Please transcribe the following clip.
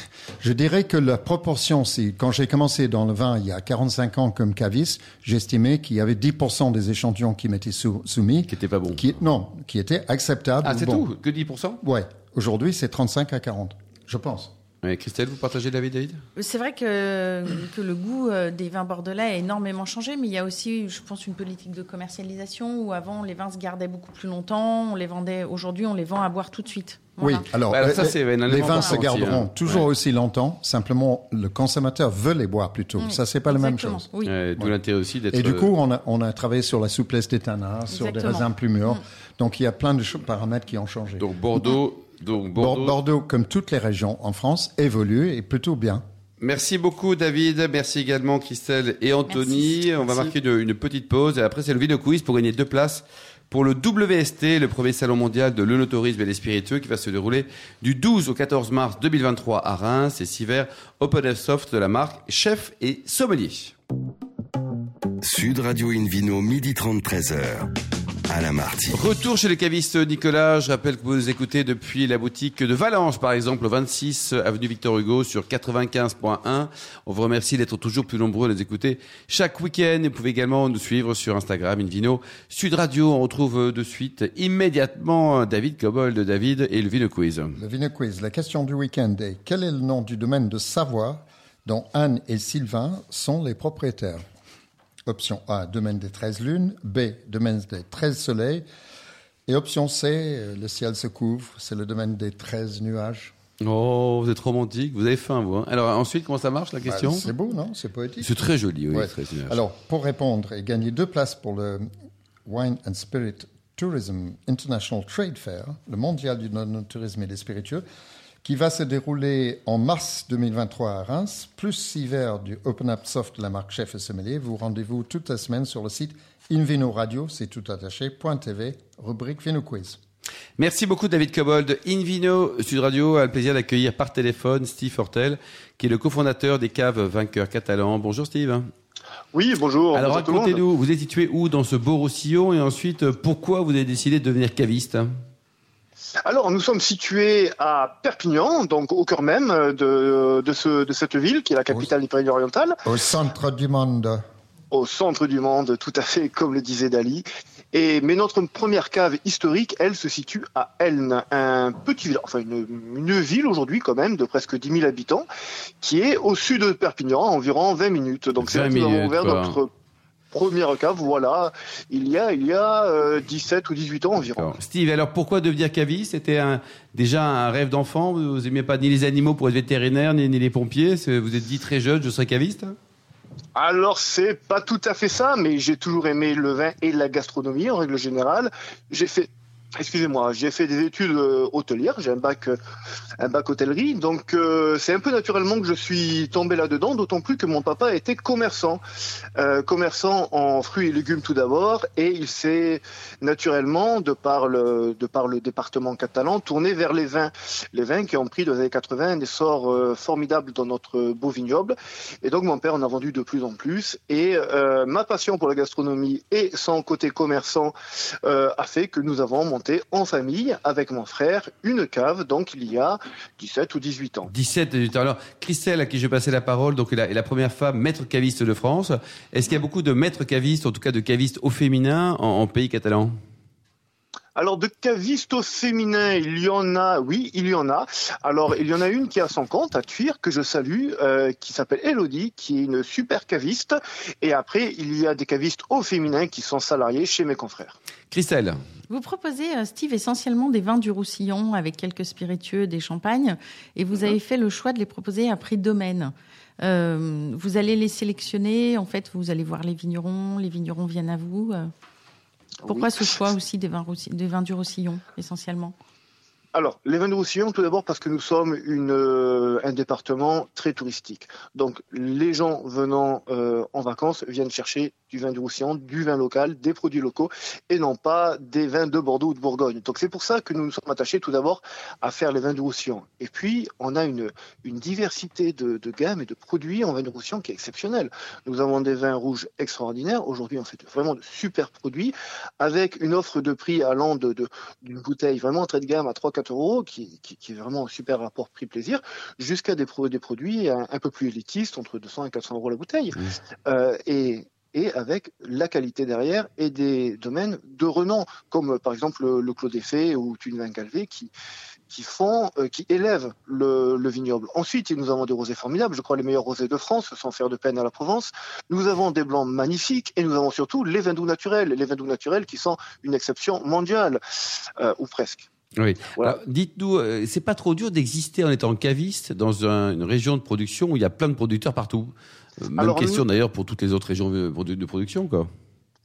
je dirais que la proportion, si quand j'ai commencé dans le vin il y a 45 ans comme caviste, j'estimais qu'il y avait 10% des échantillons qui m'étaient sou- soumis, qui n'étaient pas bons. qui non, qui étaient acceptables. Ah, c'est Bon, tout? Que 10% Ouais. Aujourd'hui, c'est 35 à 40, je pense. Ouais, Christelle, vous partagez l'avis, David? C'est vrai que, que le goût euh, des vins bordelais a énormément changé, mais il y a aussi, je pense, une politique de commercialisation où avant les vins se gardaient beaucoup plus longtemps, on les vendait. Aujourd'hui, on les vend à boire tout de suite. Voilà. Oui, alors, Bah, alors ça, c'est un les vins se garderont hein. toujours Ouais. aussi longtemps. Simplement, le consommateur veut les boire plus tôt. Mm, Ça, c'est pas la même chose. Oui. D'où l'intérêt aussi d'être. Et du euh, coup, on a, on a travaillé sur la souplesse des tanins, sur des raisins plus mûrs. Mm. Donc, il y a plein de paramètres qui ont changé. Donc Bordeaux. Donc Bordeaux. Bordeaux, comme toutes les régions en France, évolue et plutôt bien. Merci beaucoup David, merci également Christelle et Anthony. Merci. On va Merci. marquer une, une petite pause et après c'est le vidéo quiz pour gagner deux places pour le WST, le premier salon mondial de l'œnotourisme et des spiritueux qui va se dérouler du 12 au 14 mars 2023 à Reims et six verres Open Air Soft de la marque Chef et Sommelier. Sud Radio Invino, midi 30, 13h. Alain Marty. Retour chez le caviste Nicolas. Je rappelle que vous nous écoutez depuis la boutique de Valence, par exemple, au 26 avenue Victor Hugo sur 95.1. On vous remercie d'être toujours plus nombreux à nous écouter chaque week-end. Vous pouvez également nous suivre sur Instagram, Invino Sud Radio. On retrouve de suite immédiatement David Cobold, David et le Vino Quiz. Le Vino Quiz, la question du week-end est quel est le nom du domaine de Savoie dont Anne et Sylvain sont les propriétaires? Option A, domaine des 13 lunes. B, domaine des 13 soleils. Et option C, euh, le ciel se couvre, c'est le domaine des 13 nuages. Oh, vous êtes romantique, vous avez faim, vous. hein. Alors ensuite, comment ça marche la question? Bah, c'est beau, non? C'est poétique. C'est très joli, oui. Ouais. très génial. Alors, pour répondre et gagner deux places pour le Wine and Spirit Tourism International Trade Fair, le mondial du tourisme et des spiritueux, qui va se dérouler en mars 2023 à Reims, plus verres du Open Up Soft de la marque Chef et Sommelier. Vous rendez-vous toute la semaine sur le site Invino Radio, c'est tout attaché, .tv, rubrique Vino Quiz. Merci beaucoup David Cobold. Invino Sud Radio a le plaisir d'accueillir par téléphone Steve Hortel, qui est le cofondateur des caves vainqueurs catalans. Bonjour Steve. Oui, bonjour. Alors racontez-nous, vous êtes situé où dans ce beau Roussillon? Et ensuite pourquoi vous avez décidé de devenir caviste? Alors, nous sommes situés à Perpignan, donc au cœur même de, de, ce, de cette ville, qui est la capitale des Pyrénées-Orientales, Au centre du monde. au centre du monde, tout à fait comme le disait Dali. Et, mais notre première cave historique, elle, se situe à Elne, un petit village, enfin une, une ville aujourd'hui quand même de presque 10 000 habitants, qui est au sud de Perpignan, à environ 20 minutes. Donc c'est 20 là que nous avons minutes, ouvert quoi. notre première cave, voilà, il y a, il y a euh, 17 ou 18 ans environ. Steve, alors pourquoi devenir caviste? C'était un- déjà un rêve d'enfant? Vous n'aimiez pas ni les animaux pour être vétérinaire, ni, ni les pompiers? Vous êtes dit très jeune, je serai caviste? Alors c'est pas tout à fait ça, mais j'ai toujours aimé le vin et la gastronomie en règle générale. J'ai fait excusez-moi, j'ai fait des études euh, hôtelières, j'ai un bac, euh, un bac hôtellerie, donc euh, c'est un peu naturellement que je suis tombé là-dedans, d'autant plus que mon papa était commerçant, euh, commerçant en fruits et légumes tout d'abord, et il s'est naturellement, de par le, de par le département catalan, tourné vers les vins, les vins qui ont pris dans les années 80 un essor euh, formidable dans notre beau vignoble, et donc mon père en a vendu de plus en plus, et euh, ma passion pour la gastronomie et son côté commerçant a fait que nous avons monté en famille avec mon frère une cave, donc il y a 17 ou 18 ans. 17 18 ans. Alors, Christelle, à qui je passer la parole, donc est la, est la première femme maître caviste de France. Est-ce qu'il y a beaucoup de maîtres cavistes, en tout cas de cavistes au féminin, en pays catalan? Alors de cavistes au féminin, il y en a, oui, il y en a. Alors il y en a une qui a son compte à Tuire que je salue, euh, qui s'appelle Elodie, qui est une super caviste. Et après il y a des cavistes au féminin qui sont salariés chez mes confrères. Christelle, Vous proposez, euh, Steve, essentiellement des vins du Roussillon avec quelques spiritueux, des champagnes, et vous avez fait le choix de les proposer à prix domaine. Euh, vous allez les sélectionner, en fait, vous allez voir les vignerons, les vignerons viennent à vous. Pourquoi Oui. ce choix aussi des vins, des vins du Roussillon, essentiellement? Alors, les vins de Roussillon, tout d'abord parce que nous sommes une, euh, un département très touristique. Donc, les gens venant euh, en vacances viennent chercher du vin du Roussillon, du vin local, des produits locaux, et non pas des vins de Bordeaux ou de Bourgogne. Donc, c'est pour ça que nous nous sommes attachés tout d'abord à faire les vins du Roussillon. Et puis, on a une, une diversité de, de gammes et de produits en vin du Roussillon qui est exceptionnelle. Nous avons des vins rouges extraordinaires. Aujourd'hui, on fait vraiment de super produits avec une offre de prix allant de, de d'une bouteille vraiment très de gamme à 3-4 euros, qui, qui, qui est vraiment un super rapport prix-plaisir, jusqu'à des, pro- des produits un, un peu plus élitistes, entre 200 et 400 euros la bouteille. Mmh. Euh, et, et avec la qualité derrière et des domaines de renom, comme par exemple le, le Clos des Fées ou Tunevin Calvé, qui, qui font, euh, qui élèvent le, le vignoble. Ensuite, nous avons des rosés formidables. Je crois les meilleurs rosés de France, sans faire de peine à la Provence. Nous avons des blancs magnifiques et nous avons surtout les vins doux naturels, les vins doux naturels qui sont une exception mondiale, euh, ou presque. Oui. Voilà. Dites-nous, euh, c'est pas trop dur d'exister en étant caviste dans un- une région de production où il y a plein de producteurs partout? Euh, Même Alors, question nous- d'ailleurs pour toutes les autres régions de, de production, quoi.